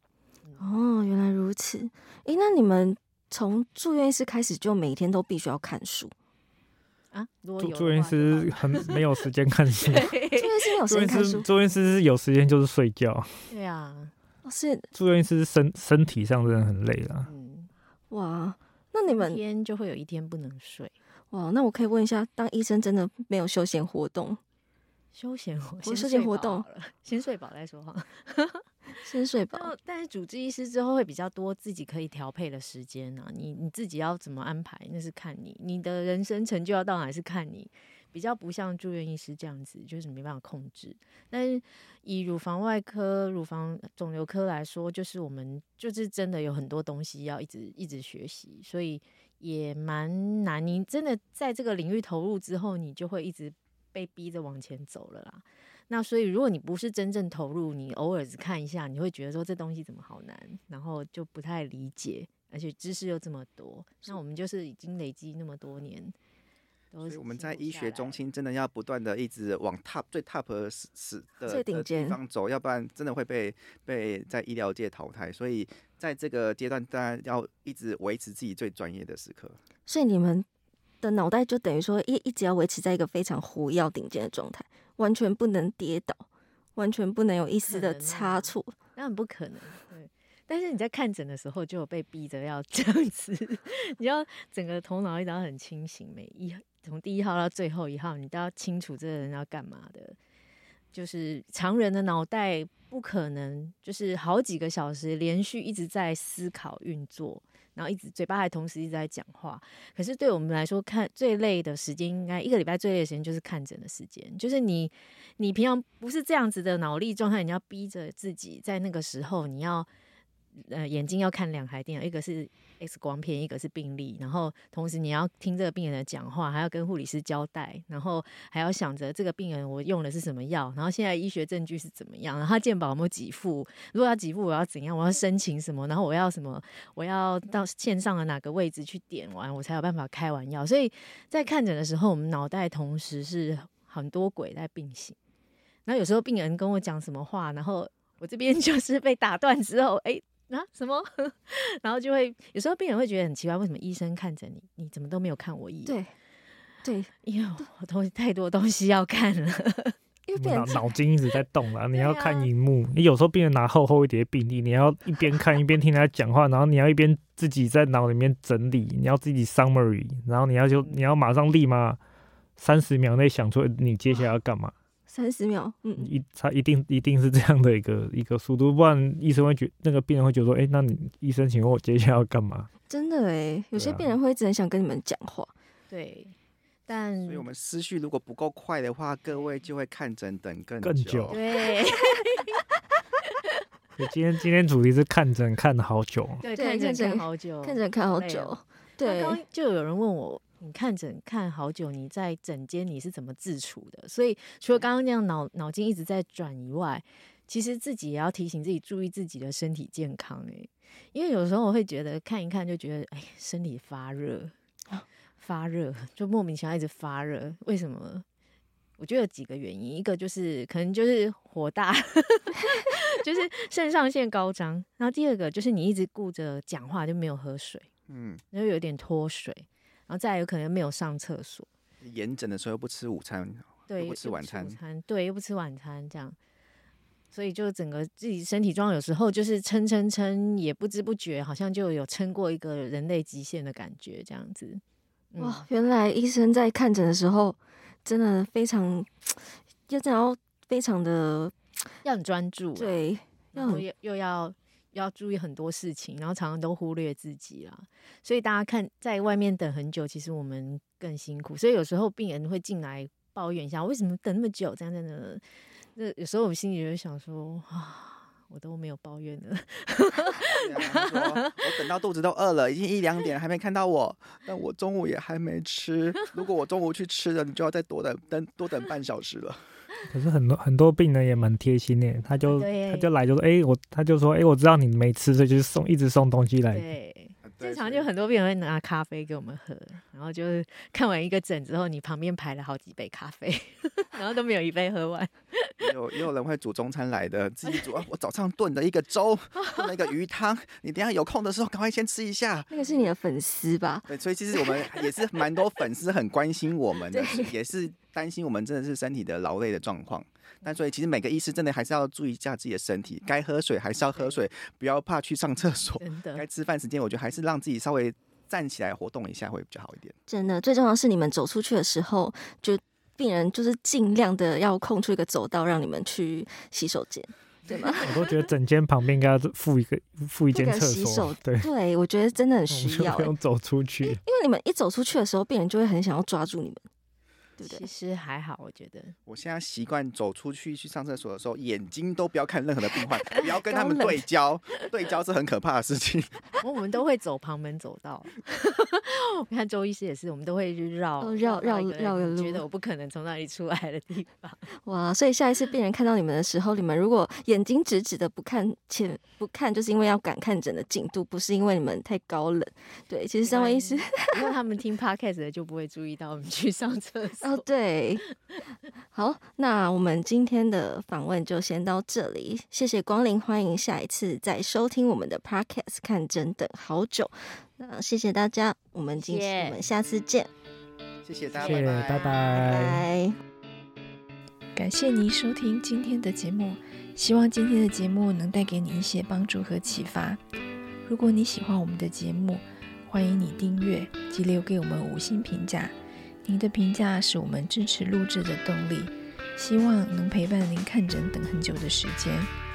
哦，原来如此。诶，那你们从住院医师开始就每天都必须要看书，啊，如果住有的住院话就好 师很没有时间看书，住院医师没有时住间院看师书，住院师是有时间就是睡觉，对啊，哦是住院师身身体上真的很累啦。嗯，哇。那你们一天就会有一天不能睡，哇，那我可以问一下，当医生真的没有休闲活动，休闲活休先闲睡活饱动好了，先睡饱再说哈。先睡吧然。后，哦但是主治医师之后会比较多自己可以调配的时间啊，你你自己要怎么安排，那是看你，你的人生成就要到哪是看你，比较不像住院医师这样子，就是没办法控制。但是以乳房外科、乳房肿瘤科来说，就是我们就是真的有很多东西要一直一直学习，所以也蛮难。你真的在这个领域投入之后，你就会一直被逼着往前走了啦。那所以，如果你不是真正投入，你偶尔只看一下，你会觉得说这东西怎么好难，然后就不太理解，而且知识又这么多。那我们就是已经累积那么多年，都所以是我们辛在苦医下学来中了心真的要不断的一直往 top 最 top 的死死的最顶的尖地方走，要不然真的会被被在医疗界淘汰。所以在这个阶段，大家要一直维持自己最专业的时刻。所以你们的脑袋就等于说一一直要维持在一个非常活跃顶尖的状态，完全不能跌倒，完全不能有一丝可的能啊差错。那很不可能。对，但是你在看诊的时候就有被逼着要 这样子，你要整个头脑一定要很清醒，每一从第一号到最后一号，你都要清楚这个人要干嘛的。就是常人的脑袋不可能，就是好几个小时连续一直在思考运作，然后一直嘴巴还同时一直在讲话。可是对我们来说，看最累的时间，应该一个礼拜最累的时间就是看诊的时间，就是你你平常不是这样子的脑力状态，你要逼着自己在那个时候，你要呃眼睛要看两台电脑，一个是 X 光片，一个是病历，然后同时你要听这个病人的讲话，还要跟护理师交代，然后还要想着这个病人我用的是什么药，然后现在医学证据是怎么样，然后他健保有没有给付，如果要给付我要怎样，我要申请什么，然后我要什么，我要到线上的哪个位置去点完，我才有办法开完药。所以在看诊的时候，我们脑袋同时是很多轨在并行。然后有时候病人跟我讲什么话，然后我这边就是被打断之后，哎、啊什么， 然后就会有时候病人会觉得很奇怪，为什么医生看着你，你怎么都没有看我一眼？对对，因为我东西太多东西要看了，因为变脑成脑筋一直在动啦，你要对啊看荧幕，你有时候病人拿厚厚一叠病历，你要一边看一边听他讲话，然后你要一边自己在脑里面整理，你要自己 summary，然后你要嗯就你要马上立马三十秒内想出你接下来要干嘛，三十秒，嗯，一他一定一定是这样的一个一个速度，不然医生会觉那个病人会觉得说，哎、那你医生请问我接下来要干嘛？真的哎，有些对啊病人会一直很想跟你们讲话， 对，但所以我们思绪如果不够快的话，各嗯位就会看诊等更更久对所以今天今天主题是看诊看了好 久，啊对对看看诊诊看好久，看着看好哦累久了，对，刚刚就有人问我，你看诊看好久，你在诊间你是怎么自处的？所以除了刚刚那样脑脑筋一直在转以外，其实自己也要提醒自己注意自己的身体健康、欸。因为有时候我会觉得看一看就觉得，哎，身体发热，哦 发热就莫名其妙一直发热，为什么？我觉得有几个原因，一个就是可能就是火大， 就是肾上腺高涨，然后第二个就是你一直顾着讲话就没有喝水。嗯，然后有点脱水，然后再来有可能没有上厕所，严诊的时候又不吃午餐， 对，不又吃晚餐午餐对，又不吃晚餐这样，所以就整个自己身体状况有时候就是撑撑撑，也不知不觉好像就有撑过一个人类极限的感觉这样子。嗯、哇，原来医生在看诊的时候，真的非常，要真的要非常的要很专注、啊，，对，然要后很又又要又要注意很多事情，然后常常都忽略自己啦。所以大家看在外面等很久，其实我们更辛苦。所以有时候病人会进来抱怨一下，为什么等那么久？这样这样这样。这样那有时候我心里就会想说啊，我都没有抱怨了。对啊他说我等到肚子都饿了，已经一两点了还没看到我，但我中午也还没吃。如果我中午去吃了，你就要再多等等多等半小时 了。可是很多很多病人也蛮贴心的，他就对他就来就说，哎、我他就说，哎、我知道你没吃，所以就是送一直送东西来。 对，经常就很多病人会拿咖啡给我们喝，然后就是 看完一个诊之后，你旁边排了好几杯咖啡， 然后都没有一杯喝完。也有也有人会煮中餐来的，自己煮。啊我早上炖的一个粥，炖了一个鱼汤，你等一下有空的时候赶快先吃一下。那个是你的粉丝吧？对，所以其实我们也是蛮多粉丝很关心我们的，也是担心我们真的是身体的劳累的状况。但所以其实每个医师真的还是要注意一下自己的身体，该喝水还是要喝水，不要怕去上厕所。 真的该，吃饭时间，我觉得还是让自己稍微站起来活动一下会比较好一点。真的，最重要的是你们走出去的时候，就病人就是尽量的要空出一个走道让你们去洗手间，对吗？我都觉得整间旁边应该要附一个附一间那厕个洗所手，对，对，我觉得真的很 我们需就要、欸不因用为走出 去。你们一走出去的时候，病人就会很想要抓住你们，对不其对？实还好，我觉得。我现在习惯走出去去上厕所的时候，眼睛都不要看任何的病患，不要跟他们高冷对焦，对焦是很可怕的事情。我们都会走旁门走道， 你看周医师也是，我们都会去绕哦绕到绕一个绕个你觉路得我不可能从那里出来的地方。哇，所以下一次病人看到你们的时候，你们如果眼睛直直的不看前不看，就是因为要赶看诊的进度，不是因为你们太高冷。对，其实三位医师没因为他们听 podcast 的就不会注意到我们去上厕 所。哦，对，好，那我们今天的访问就先到这里，谢谢光临，欢迎下一次再收听我们的 podcast，看真的好久，那谢谢大家，我们今谢谢我们下次见，谢谢大家，谢谢，拜拜拜拜感谢您收听今天的节目，希望今天的节目能带给你一些帮助和启发。如果你喜欢我们的节目，欢迎你订阅及留给我们五星评价。您的评价是我们支持录制的动力，希望能陪伴您看诊等很久的时间。